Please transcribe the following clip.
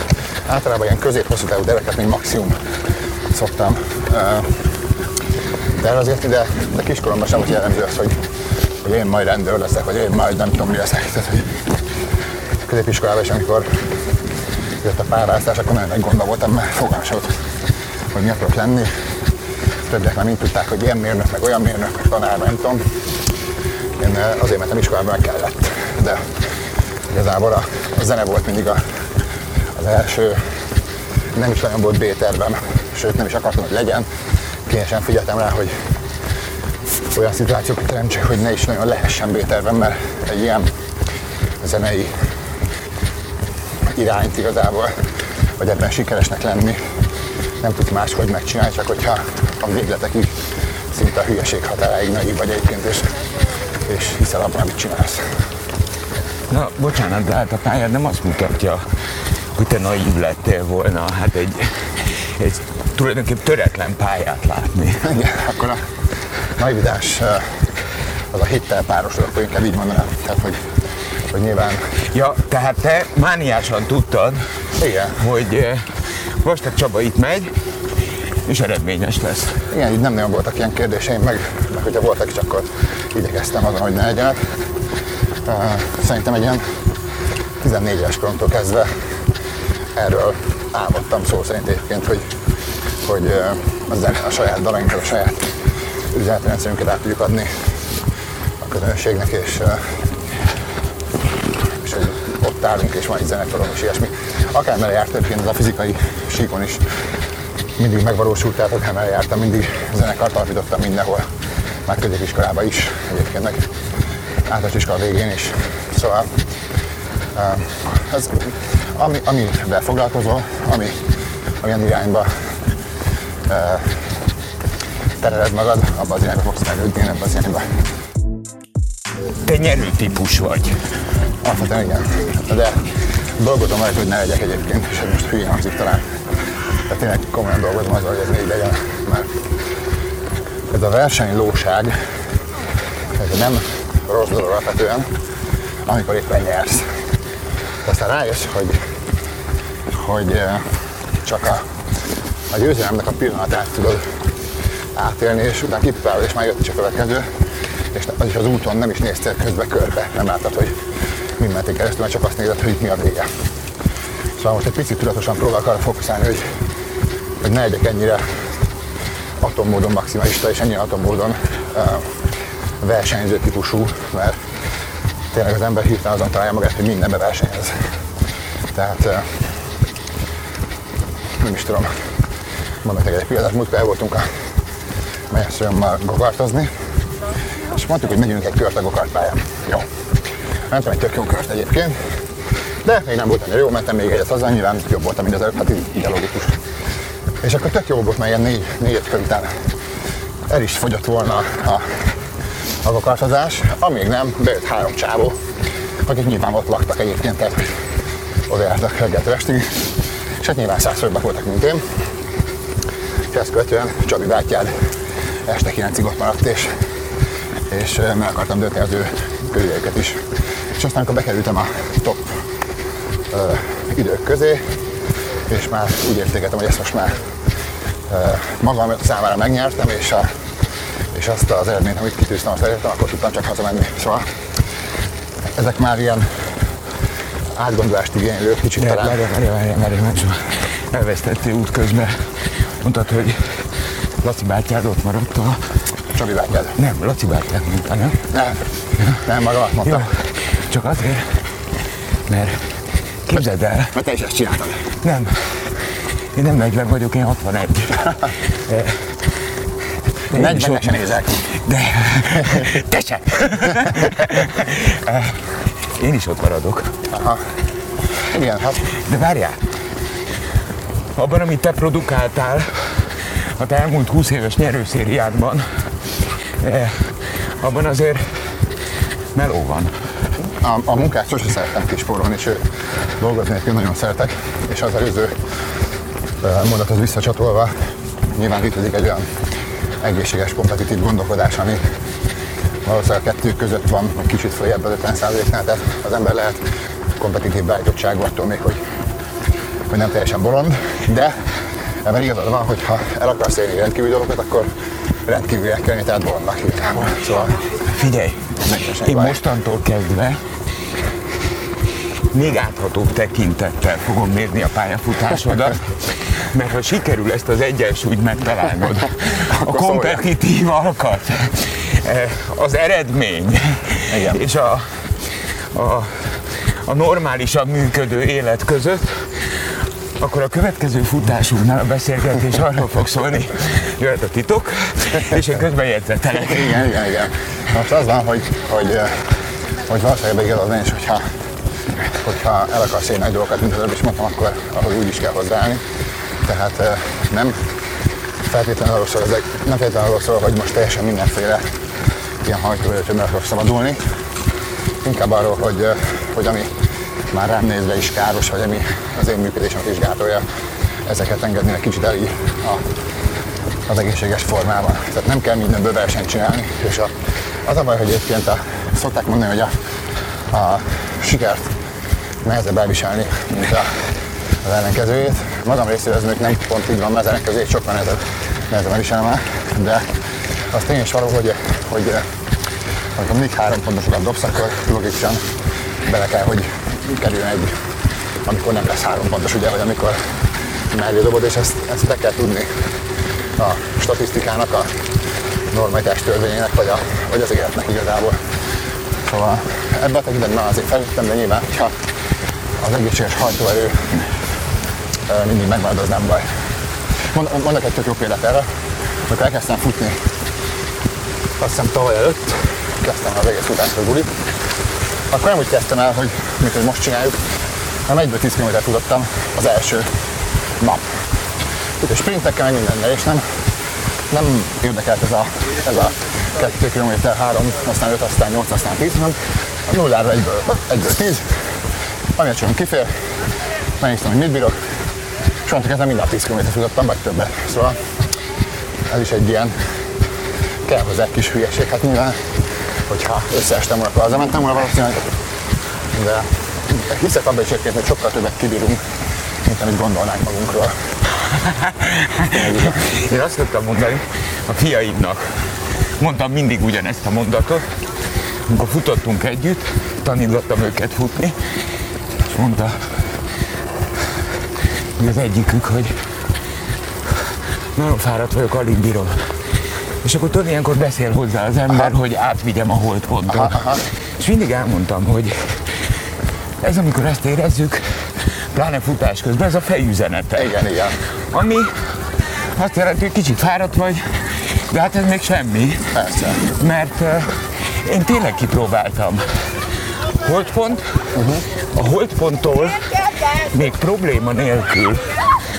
Általában ilyen közép-hosszú távú terveket még maximum szoktam uh, de, de kiskoromban sem volt jellemző az, hogy, hogy én majd rendőr leszek, vagy én majd nem tudom mi leszek. Tehát, hogy középiskolában is, amikor jött a pályáztatás, akkor nagyon nagy gondba voltam, mert fogalmam volt, hogy mi akarok lenni. Többiek már mind tudták, hogy ilyen mérnök, meg olyan mérnök, meg tanár, nem tudom. Én eh, azért mentem iskolába, kellett. De igazából a, a zene volt mindig a, az első, nem is nagyon volt B-tervem, sőt nem is akartam, hogy legyen. Kényesen figyeltem rá, hogy olyan szituációkat teremtsek, hogy ne is nagyon lehessen B-tervem, mert egy ilyen zenei irányt igazából, vagy ebben sikeresnek lenni, nem tudsz máshogy megcsinálni, csak hogyha a végletekig szinte a hülyeség határáig naiv vagy egyébként, és, és hiszel abban, amit csinálsz. Na, bocsánat, de hát a pályád nem azt mutatja, hogy te naív lettél volna. Hát egy, egy tulajdonképpen töretlen pályát látni. Igen, akkor a naivitás eh, az a hittel párosul, akkor inkább így mondanám. Tehát, hogy, hogy nyilván, Ja, tehát te mániásan tudtad, igen, hogy Vastag Csaba itt megy, és eredményes lesz. igen, így nem nagyon voltak ilyen kérdéseim, meg, meg hogyha voltak is, akkor igyekeztem azon, hogy ne legyenek. Szerintem egy ilyen 14 éves koromtól kezdve erről álmodtam szó szerint egyébként, hogy, hogy a, zene, a saját dalainkat, a saját üzenetrendszerünket át tudjuk adni a közönségnek, és, és hogy ott állunk, és van egy zenekarom, és ilyesmi. Akármere járt egyébként ez a fizikai síkon is mindig megvalósult, tehát akármere jártam, mindig zenekart alapítottam mindenhol, már középiskolában is, egyébként meg általános iskola végén is. Szóval ez, ami, amivel foglalkozol, ami olyan irányba tereled magad, abban az irányba fogsz fejlődni, én ebben az irányba. Te nyerő típus vagy. Alapvetően igen. De dolgozom rajta, hogy ne legyek egyébként, és ez most hülyén hangzik talán. Tehát tényleg komolyan dolgozom azzal, hogy ez így legyen, mert ez a versenylóság, ez nem rossz dolog alapvetően, amikor éppen nyersz. De aztán rájössz, hogy, hogy csak a, a győzelemnek a pillanatát tudod átélni, és utána kipipálod, és már jött is a következő, és az is az úton nem is néztél közbe körbe, nem láttad, hogy mi mentél keresztül, mert csak azt nézed, hogy mi a vége. Szóval most egy picit tudatosan próbálok arra fókuszálni, hogy, hogy ne legyek ennyire atommódon maximalista, és ennyire atommódon uh, versenyző típusú, mert tényleg az ember hirtelen azon találja magát, hogy mindenbe versenyez. Tehát ö, nem is tudom, mondok neked egy példát, múltkor el voltunk a mennyasszonyommal gokartozni, és mondtuk, hogy megyünk egy kört a gokartpályán. Jó. Mentem egy tök jó kört egyébként, de még nem volt annyira jó, mentem még egyet haza, nyilván jobb voltam, mint az előbb, hát így, logikus. És akkor tök jó volt, mert ilyen négy, négy kör után el is fogyott volna a, a gokartozás, amíg nem bejött három csávó, akik nyilván ott laktak egyébként, tehát oda jártak reggeltől estig, és hát nyilván százszorobbak voltak, mint én. És ezt követően Csabi bátyád este 9-ig ott maradt, és, és meg akartam dönteni az ő körüljeiket is. És aztán, amikor bekerültem a top ö, idők közé, és már úgy értékeltem, hogy ezt most már ö, magam számára megnyertem, és, a, és azt az eredményt, amit kitűztem, azt elértem, akkor tudtam csak hazamenni. Szóval ezek már ilyen átgondolást igénylő, kicsit talán. Elvesztettél út közben. Mondtad, hogy Laci bátyád ott maradt a... Csabi bátyád. Nem, Laci bátyád mondta, nem? Nem, nem, maga azt Jó, mondta. csak azért, mert képzeld el, Mert te is ezt csináltad. nem, én nem 40 vagyok, én 61. De én is 40 ott- se nézek. De, te se. Én is ott maradok. Aha. Igen, hát De várjál! Abban, amit te produkáltál a te elmúlt 20 éves nyerőszériádban, eh, abban azért meló van. a, a munkát sose szerettem kispórolni, sőt, dolgozni egyébként nagyon szeretek, és az előző ö, mondathoz visszacsatolva, nyilván létezik egy olyan egészséges, kompetitív gondolkodás, ami valószínűleg a kettő között van, vagy kicsit följebb az 50%-nál, tehát az ember lehet kompetitív beállítottságú attól még, hogy, hogy nem teljesen bolond, de ebben igazad van, hogy ha el akarsz élni rendkívül dolgokat, akkor rendkívül el kell, tehát bolondnak igazából. Szóval Figyelj, én baj. mostantól kezdve még áthatóbb tekintettel fogom mérni a pályafutásodat, mert ha sikerül ezt az egyensúlyt megtalálnod, a kompetitív alkat, eh, az eredmény Igen. és a, a, a normálisan működő élet között, akkor a következő futásunknál a beszélgetés arról fog szólni, jöhet a titok, és én közben jegyzetelek. Igen, igen, igen. Most az van, hogy, hogy, ö, hogy valószínűleg igazad van, és hogyha, hogyha el akarsz érni nagy dolgokat, mint az előbb is mondtam, akkor ahhoz úgy is kell hozzáállni. Tehát ö, nem feltétlenül arról szól, ezek, nem feltétlenül arról szól, hogy most teljesen mindenféle ilyen hajtóerőtől meg akarok szabadulni. Inkább arról, hogy, ö, hogy ami már rám nézve is káros, vagy ami az én működésemet is gátolja, ezeket engedni egy kicsit el a, az egészséges formában. Tehát nem kell mindenből versenyt csinálni, és a, az a baj, hogy egyébként a, szokták mondani, hogy a, a sikert nehezebb elviselni, mint a, az ellenkezőjét. Magam részéről ez még nem pont így van, mert az ellenkezőjét sokkal nehezebb, nehezebb elviselem el, de az tény is való, hogy, hogy amikor mindig három pontosokat dobsz, akkor logikusan bele kell, hogy kerüljön egy, amikor nem lesz három pontos, ugye, vagy amikor mellé dobod, és ezt, ezt be kell tudni a statisztikának, a normalitás törvényének, vagy, a, vagy az életnek igazából. Szóval ebben a tekintetben azért felüttem, de nyilván, ha az egészséges hajtóerő mindig megmarad, az nem baj. Mond, mondok egy tök jó példát erre, amikor elkezdtem futni, azt hiszem tavaly előtt, kezdtem az egész futásról bulit, akkor nem úgy kezdtem el, hogy mint hogy most csináljuk, hanem egyből 10 km futottam az első nap. Úgyhogy sprintekkel meg mindennel, és nem, nem érdekelt ez a, ez a 2 km, 3, aztán 5, aztán 8, aztán 10, hanem a nullára egyből, egyből 10, ami csak kifér, megnéztem, hogy mit bírok, és onnantól kezdve minden nap 10 km futottam, vagy többet. Szóval ez is egy ilyen, kell hozzá kis hülyeség, hát nyilván, hogyha összeestem volna, akkor hazamentem volna valószínűleg, de hiszek abban is egyébként, hogy sokkal többet kibírunk, mint amit gondolnánk magunkról. Én azt szoktam mondani a fiaimnak, mondtam mindig ugyanezt a mondatot, amikor futottunk együtt, tanítottam őket futni, és mondta az egyikük, hogy nagyon fáradt vagyok, alig bírom. És akkor tudod, ilyenkor beszél hozzá az ember, hogy átvigyem a holdpontot. Aha, aha. És mindig elmondtam, hogy ez amikor ezt érezzük, pláne futás közben, ez a fejüzenete. Igen, igen. Ami azt jelenti, hogy kicsit fáradt vagy, de hát ez még semmi, Persze. mert uh, én tényleg kipróbáltam. Holdpont, uh-huh. a holdponttól még probléma nélkül